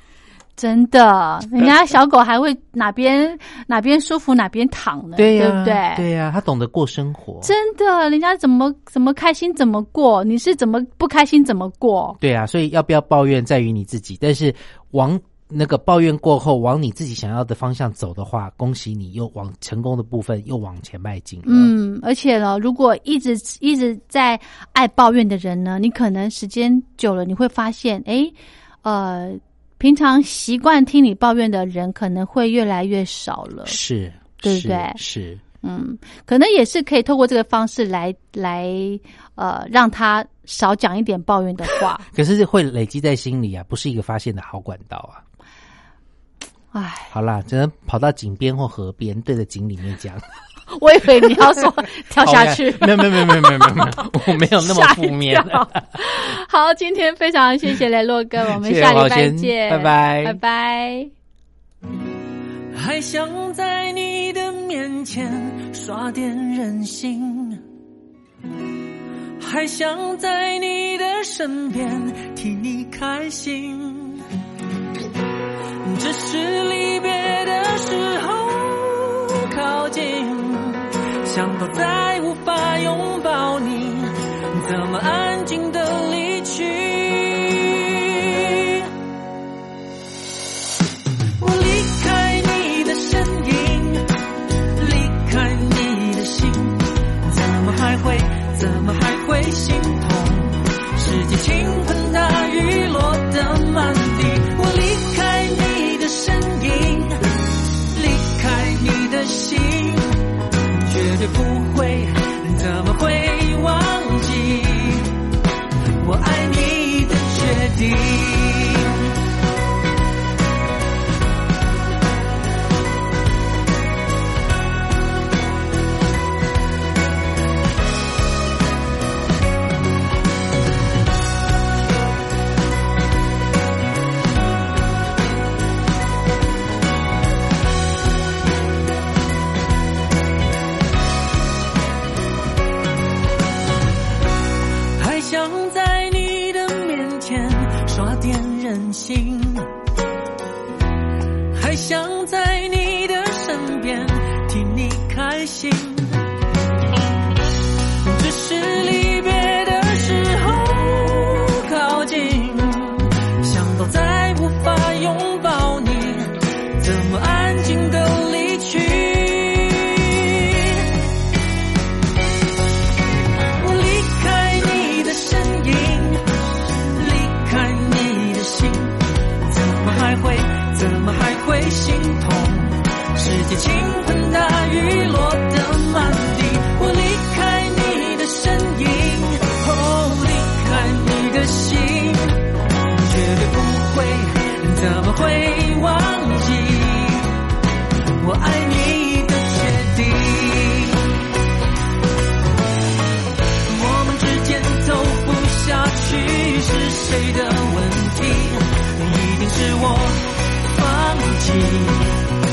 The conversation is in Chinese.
真的，人家小狗还会哪边哪边舒服哪边躺呢，对呀、不对？对呀、他懂得过生活。真的，人家怎么怎么开心怎么过，你是怎么不开心怎么过？对啊，所以要不要抱怨在于你自己，但是往那个抱怨过后，往你自己想要的方向走的话，恭喜你又往成功的部分又往前迈进了。，嗯，而且呢，如果一直一直在爱抱怨的人呢，你可能时间久了，你会发现，诶，呃，平常习惯听你抱怨的人可能会越来越少了。是，对不是对是，嗯，可能也是可以透过这个方式来来呃，让他少讲一点抱怨的 话。可是会累积在心里啊，不是一个发泄的好管道啊。唉，好啦，只能跑到井边或河边，对着井里面 讲。我以为你要 说跳下去。没有没有没有没有没有没有没有，我没有那么吓负一面。 跳好，今天非常谢谢雷洛哥，我们谢谢下王礼拜先见，拜拜拜拜。还想在你的面前耍点任性，还想在你的身边替你开心。这是离别的时候靠近，想到再无法拥抱你，怎么安静的离去？我离开你的身影，离开你的心，怎么还会，怎么还会心痛？是激情喷它雨落的满地。我离开你的身影，离开你的心，绝对不会，怎么会忘记我爱你的决定？还想在你的面前耍点任性，还想在你的身边替你开心。只是离别的时候靠近，想到再无法拥抱你，怎么安静的离去？我离开你的身影，离开你的心，怎么还会，怎么还会心痛？是激情喷它雨落的满地。我离开你的身影，哦，离开你的心，绝对不会，怎么会忘记我爱你的决定？我们之间走不下去是谁的问题？一定是我放弃，